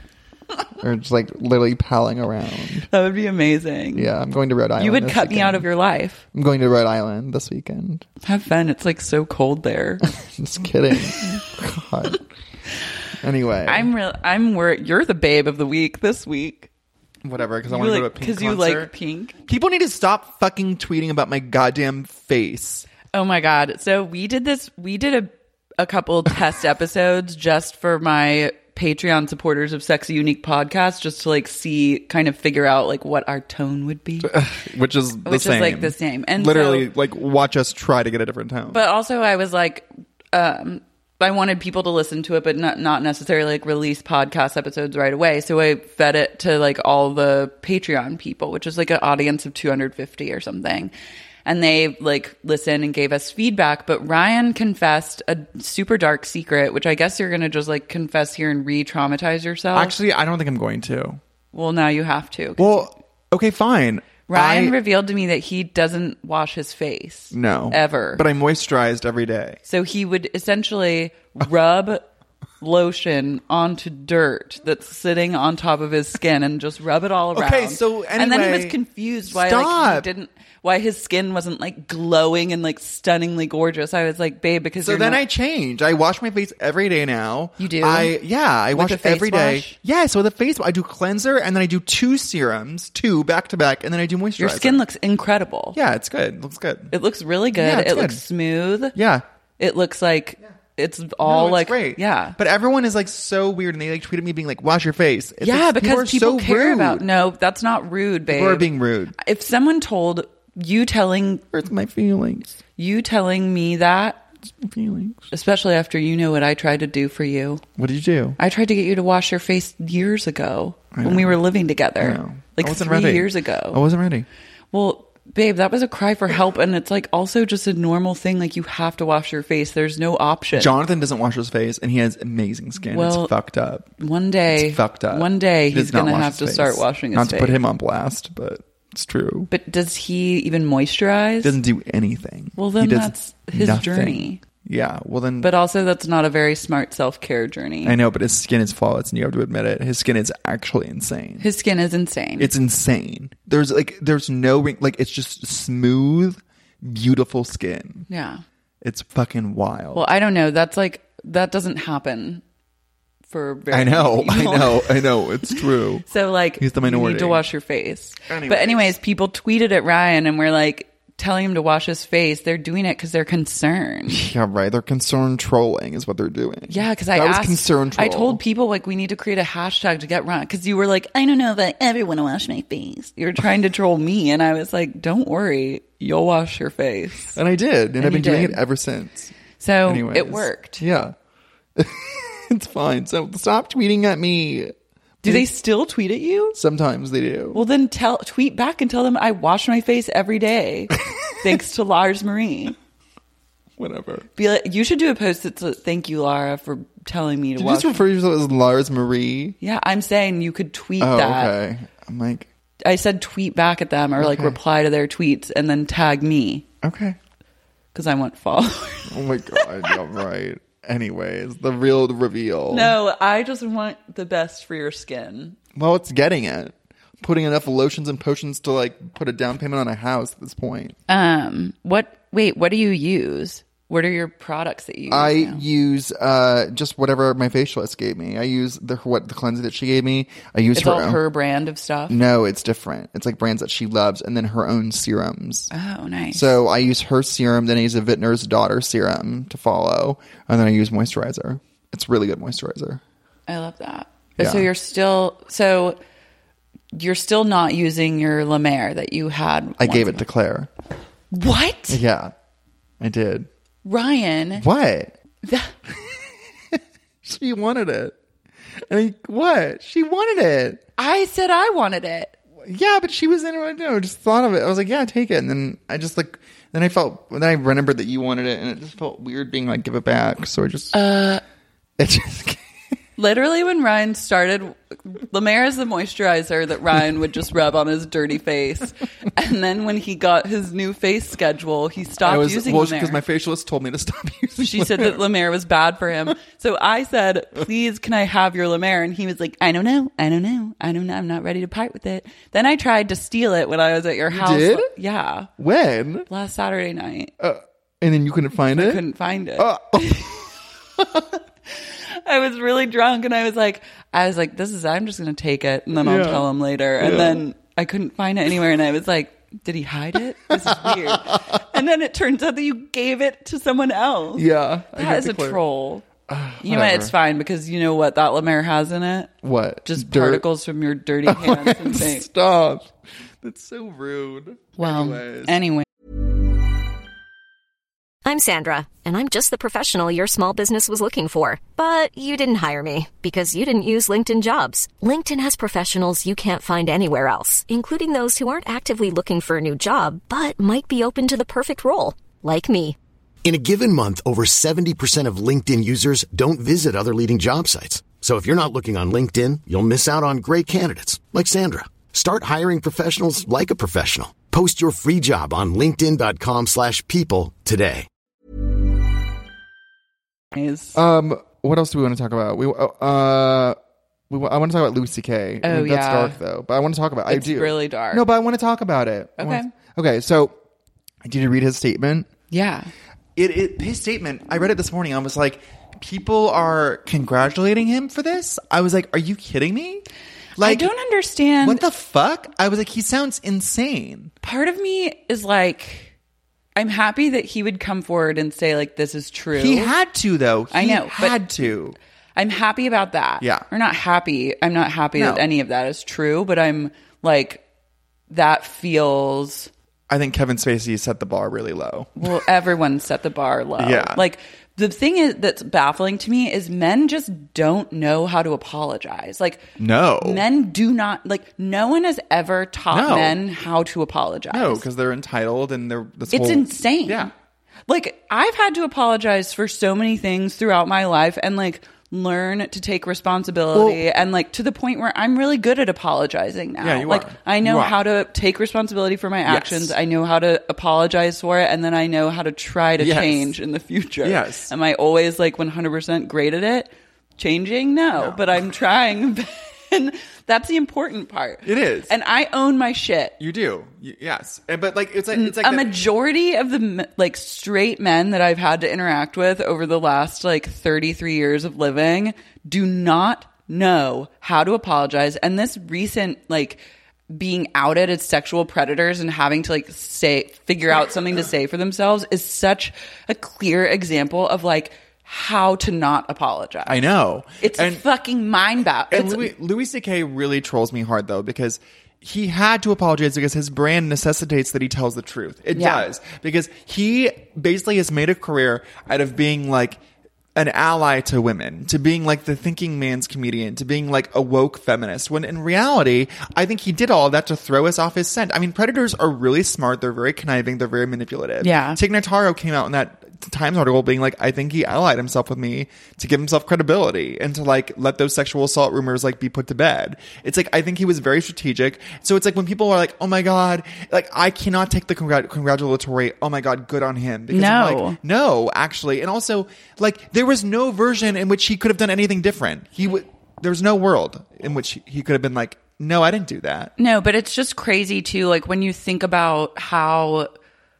or just like literally palling around. that would be amazing. Yeah, I'm going to Rhode Island. You would this cut me out weekend. of your life. I'm going to Rhode Island this weekend. Have fun. It's like so cold there. Just kidding. God. Anyway, I'm real. I'm wor You're the babe of the week this week. whatever because I You want like- to go to a pink 'cause concert. you like Pink. People need to stop fucking tweeting about my goddamn face. Oh my god. So we did this we did a a couple test episodes just for my Patreon supporters of Sexy Unique podcast just to like see kind of figure out like what our tone would be. Which is the Which is, same. like, the same. And literally, so- like, watch us try to get a different tone. But also I was like um I wanted people to listen to it but not not necessarily like release podcast episodes right away. So I fed it to like all the Patreon people, which is like an audience of 250 or something. And they like listened and gave us feedback, but Ryan confessed a super dark secret, which I guess you're going to just like confess here and re-traumatize yourself. Actually, I don't think I'm going to. well, now you have to. Well, okay, fine. Ryan I- revealed to me that he doesn't wash his face. no Ever. But I moisturized every day. So he would essentially rub lotion onto dirt that's sitting on top of his skin and just rub it all around. Okay, so and then he was anyway, confused why stop. like he didn't why his skin wasn't like glowing and like stunningly gorgeous. I was like, babe, because So you're then not- I change. I wash my face every day now. You do? I yeah. I With wash a face every day. wash? Yes, with a face. I do cleanser and then I do two serums, two back to back, and then I do moisturizer. your skin looks incredible. yeah, it's good. Looks good. It looks really good. Yeah, it it's good. looks smooth. yeah. It looks like it's all No, it's like great. yeah. But everyone is like so weird, and they like tweeted me being like, "Wash your face." It's yeah, like, because are people so care rude. about no, that's not rude, babe. People are being rude. If someone told you telling Hurts my feelings. you telling me that, Hurts my feelings. especially after you know what I tried to do for you. What did you do? I tried to get you to wash your face years ago when we were living I together, know. like I wasn't three ready. years I ago. wasn't ready. Well, babe, that was a cry for help, and it's like also just a normal thing. Like you have to wash your face. There's no option. Jonathan doesn't wash his face, and he has amazing skin. Well, it's fucked up. one day, It's fucked up. One day He does he's not gonna wash have his to face. start washing his Not face. to put him on blast, but it's true. But does he even moisturize? He doesn't do anything. Well, then He does that's his journey. Yeah. Well, then. But also, that's not a very smart self care journey. I know, but his skin is flawless, and you have to admit it. His skin is actually insane. His skin is insane. it's insane. There's like there's no ring. Like it's just smooth, beautiful skin. yeah. It's fucking wild. Well, I don't know. That's like that doesn't happen for very I know, I many people. know, I know. It's true. So like He's the you minority. need to wash your face. But Anyways. anyways, people tweeted at Ryan and were like telling him to wash his face. They're doing it cuz they're concerned. Yeah, right. They're concerned trolling is what they're doing. Yeah, cuz I that asked was concerned. I Troll. told people like we need to create a hashtag to get Ryan cuz you were like I don't know that everyone will wash my face. You were trying to troll me and I was like don't worry, you'll wash your face. and I did, and, I've you been doing did. it ever since. So Anyways. it worked. Yeah, it's fine. So stop tweeting at me. Do they still tweet at you? Sometimes they do. Well then tell tweet back and tell them I wash my face every day thanks to Lars Marie. Whatever. Be like, you should do a post that's like, thank you, Lara, for telling me to Did you watch. just refer to yourself as Lars Marie? yeah, I'm saying you could tweet Oh, that. okay. I'm like, I said tweet back at them or like Okay. reply to their tweets and then tag me okay. because I want followers. Oh my god, you're right. Anyways, the real reveal. no, I just want the best for your skin. Well, it's getting it. Putting enough lotions and potions to like put a down payment on a house at this point. Um, what? Wait, what do you use? What are your products that you use? I use uh just whatever my facialist gave me. I use the what the cleanser that she gave me. I use it's her all own. her brand of stuff. Mm. No, it's different. It's like brands that she loves, and then her own serums. Oh, nice. So I use her serum, then I use a Vintner's daughter serum to follow, and then I use moisturizer. It's really good moisturizer. I love that. But So Yeah. you're still so you're still not using your La Mer that you had. I once gave in it to Claire. a- what? Yeah, I did. Ryan. What? That- She wanted it. I mean, what? She wanted it. I said I wanted it. Yeah, but she was in. I know. Just thought of it. I was like, yeah, take it. And then I just like. Then I felt. Then I remembered that you wanted it, and it just felt weird being like, give it back. So I just. Uh. It just. Literally, when Ryan started, La Mer is the moisturizer that Ryan would just rub on his dirty face. And then when he got his new face schedule, he stopped I was using well La Mer. because my facialist told me to stop using. she said that La Mer was bad for him. So I said, please, can I have your La Mer? And he was like, I don't know. I don't know. I don't know. I'm not ready to part with it. Then I tried to steal it when I was at your house. did? Yeah. when, Last Saturday night. uh, and then you couldn't find it. couldn't find it. Oh. I was really drunk and I was like, I was like, this is, I'm just going to take it and then I'll Yeah. tell him later. And Yeah. then I couldn't find it anywhere. And I was like, did he hide it? This is weird. and then it turns out that you gave it to someone else. Yeah, I That got is the a clear- troll. you know what? whatever. It's fine because you know what that Lemaire has in it? What? Just Dirt? particles from your dirty hands and things. Stop. That's so rude. Well, Anyways. anyway. I'm Sandra, and I'm just the professional your small business was looking for. But you didn't hire me because you didn't use LinkedIn jobs. LinkedIn has professionals you can't find anywhere else, including those who aren't actively looking for a new job but might be open to the perfect role, like me. In a given month, over 70% of LinkedIn users don't visit other leading job sites. So if you're not looking on LinkedIn, you'll miss out on great candidates like Sandra. Start hiring professionals like a professional. Post your free job on linkedin.com/people slash people today. Is, Um, what else do we want to talk about? We oh, uh, we wa- I want to talk about Louis C.K. I Oh, mean, that's yeah. dark though. But I want to talk about. It's I do really dark. No, but I want to talk about it. I wanna- Okay. okay. So, did you read his statement? yeah. It, it his statement. I read it this morning. I was like, people are congratulating him for this. I was like, are you kidding me? Like, I don't understand. What the fuck? I was like, he sounds insane. part of me is like I'm happy that he would come forward and say like this is true. He had to though. He I know, but- had to. I'm happy about that. Yeah. Or not happy. I'm not happy No. that any of that is true, but I'm like that feels I think Kevin Spacey set the bar really low. well everyone set the bar low. Yeah. Like the thing is that's baffling to me is men just don't know how to apologize. Like No. Men do not like no one has ever taught No. men how to apologize. No, because they're entitled and they're this It's whole- insane. Yeah, Like I've had to apologize for so many things throughout my life and like learn to take responsibility and like to the point where I'm really good at apologizing now. Yeah, you like are. I know You are. how to take responsibility for my actions. I know how to apologize for it and then I know how to try to Yes. change in the future. Yes. Am I always like 100% great at it? Changing? No, but I'm trying. and that's the important part. It is. And I own my shit. you do. Y- yes, and, but like it's like it's like a that- majority of the m- like straight men that I've had to interact with over the last like 33 years of living do not know how to apologize. And this recent, like, being outed as sexual predators and having to like say figure out something to say for themselves is such a clear example of like how to not apologize. I know. It's and, fucking mind and boggling. Louis, Louis C.K. really trolls me hard though because he had to apologize because his brand necessitates that he tells the truth. It Yeah. does because he basically has made a career out of being like an ally to women, to being like the thinking man's comedian, to being like a woke feminist. When in reality, I think he did all that to throw us off his scent. I mean, predators are really smart. They're very conniving. They're very manipulative. Yeah. Tig Notaro came out in that Times article being like, I think he allied himself with me to give himself credibility and to like let those sexual assault rumors like be put to bed. It's like I think he was very strategic. So it's like when people are like, oh my god, like I cannot take the congrat- congratulatory. Oh my god, good on him. Because I'm No. like, no, actually, and also like there was no version in which he could have done anything different. He would. There was no world in which he- he could have been like, no, I didn't do that. No, but it's just crazy too. Like when you think about how